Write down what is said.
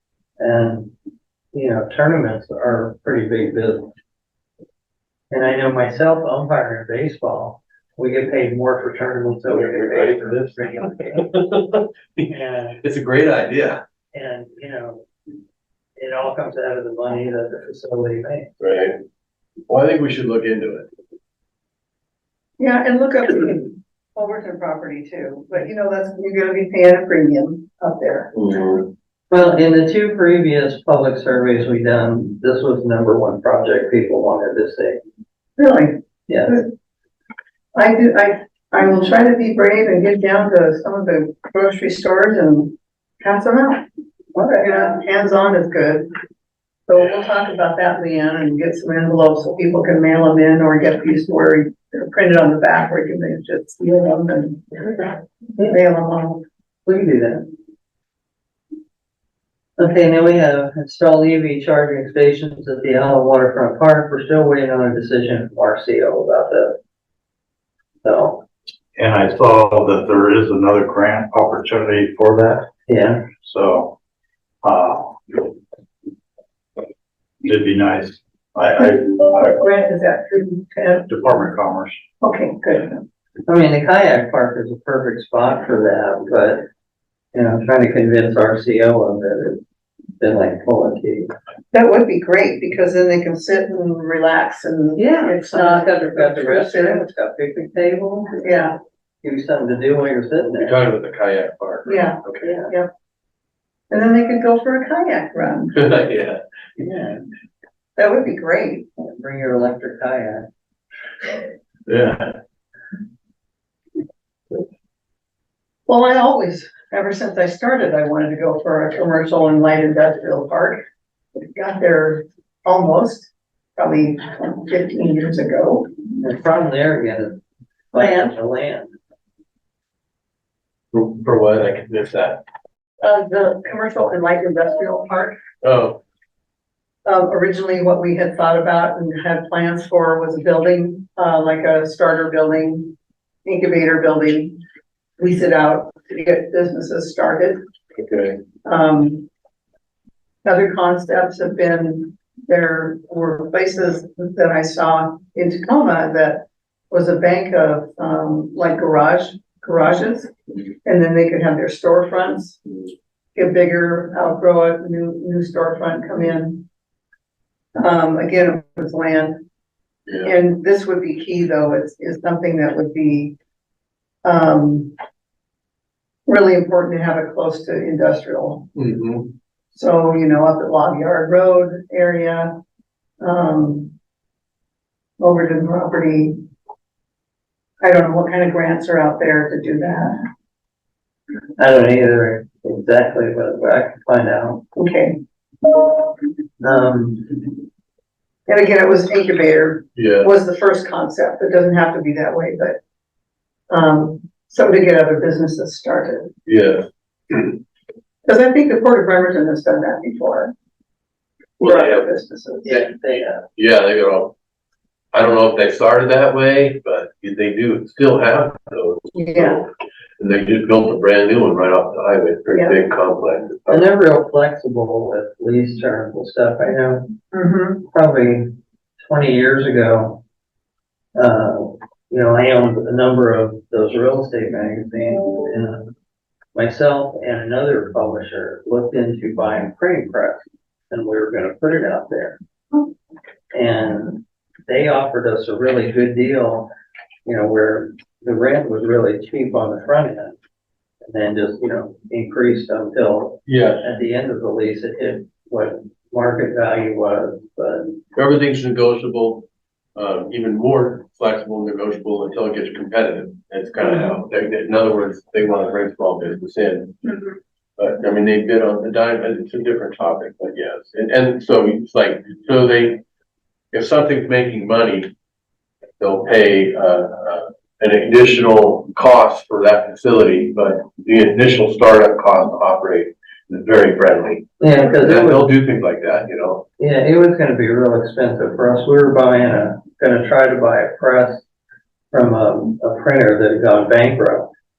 And, you know, tournaments are a pretty big business. And I know myself, umpire in baseball, we get paid more for tournaments than we get paid for this regular game. And, It's a great idea. and, you know, it all comes out of the money that the facility makes. Right. Well, I think we should look into it. Yeah, and look up Overton property too, but you know, that's, you're gonna be paying a premium up there. Mm-hmm. Well, in the two previous public surveys we done, this was number one project people wanted to see. Really, Yeah, I do, I, I will try to be brave and get down to some of the grocery stores and pass them out. You know, hands-on is good. So we'll talk about that, Leanne, and get some envelopes so people can mail them in or get these where they're printed on the back where you can just seal them and mail them out. we can do that. Okay, now we have install EV charging stations at the Allen Waterfront Park. We're still waiting on a decision from RCO about that. So, And I saw that there is another grant opportunity for that, yeah, so, uh, it'd be nice. I, I, I- Grant, is that through, uh, Department of Commerce, okay, good. I mean, the kayak park is a perfect spot for that, but, you know, I'm trying to convince RCO of it. It's been like pulling teeth. That would be great, because then they can sit and relax and. Yeah, it's it's not, not- got the, got the restroom, it's got picnic table, Yeah, give you something to do while you're sitting You're there. talking about the kayak park. right? Yeah. Okay. Yeah, and then they could go for a kayak run. Good idea. yeah, That would be great. bring your electric kayak. Yeah. Well, I always, ever since I started, I wanted to go for a commercial and light industrial park. Got there almost, probably fifteen years ago. The problem there again is. Land. The land. For for what? I could miss that. Uh, the commercial and light industrial park Oh, Um, originally what we had thought about and had plans for was a building, uh, like a starter building, incubator building. Lease it out to get businesses started. okay. Um, other concepts have been, there were places that I saw in Tacoma that was a bank of, um, like garage, garages. And then they could have their storefronts, get bigger, outgrow it, new, new storefront come in. Um, again, it was land, Yeah. and this would be key though, is, is something that would be, um, really important to have it close to industrial Mhm. so, you know, up at Log Yard Road area, um, Overton property. I don't know what kind of grants are out there to do that. I don't either exactly, but but I can find out. Okay. Um, And again, it was incubator Yeah. was the first concept. It doesn't have to be that way, but, um, something to get other businesses started. Yeah. Cause I think the Port of Bremerton has done that before. Well, for yeah. other Businesses. yeah, they, uh, Yeah, they go. I don't know if they started that way, but they do still have those. Yeah, And they just built a brand new one right off the highway, Yeah. very big complex. and they're real flexible with lease terms and stuff. I know mhm, probably twenty years ago, uh, you know, I owned a number of those real estate magazines and myself and another publisher looked into buying printing press and we were gonna put it out there. And they offered us a really good deal, you know, where the rent was really cheap on the front end. And then just, you know, increased until Yeah. at the end of the lease, it hit what market value was, but Everything's negotiable, um, even more flexible and negotiable until it gets competitive. That's kind of how, Mm-hmm. they- they- in other words, they want to bring small business in. mhm. But, I mean, they bid on the dime, but it's a different topic, but yes. And, and so it's like, so they, if something's making money, they'll pay, uh, uh, an additional cost for that facility, but the initial startup cost to operate is very friendly. Yeah, because And it was, they'll do things like that, you know? yeah, it was gonna be real expensive for us. We were buying a, um, gonna try to buy a press from a, a printer that had gone bankrupt.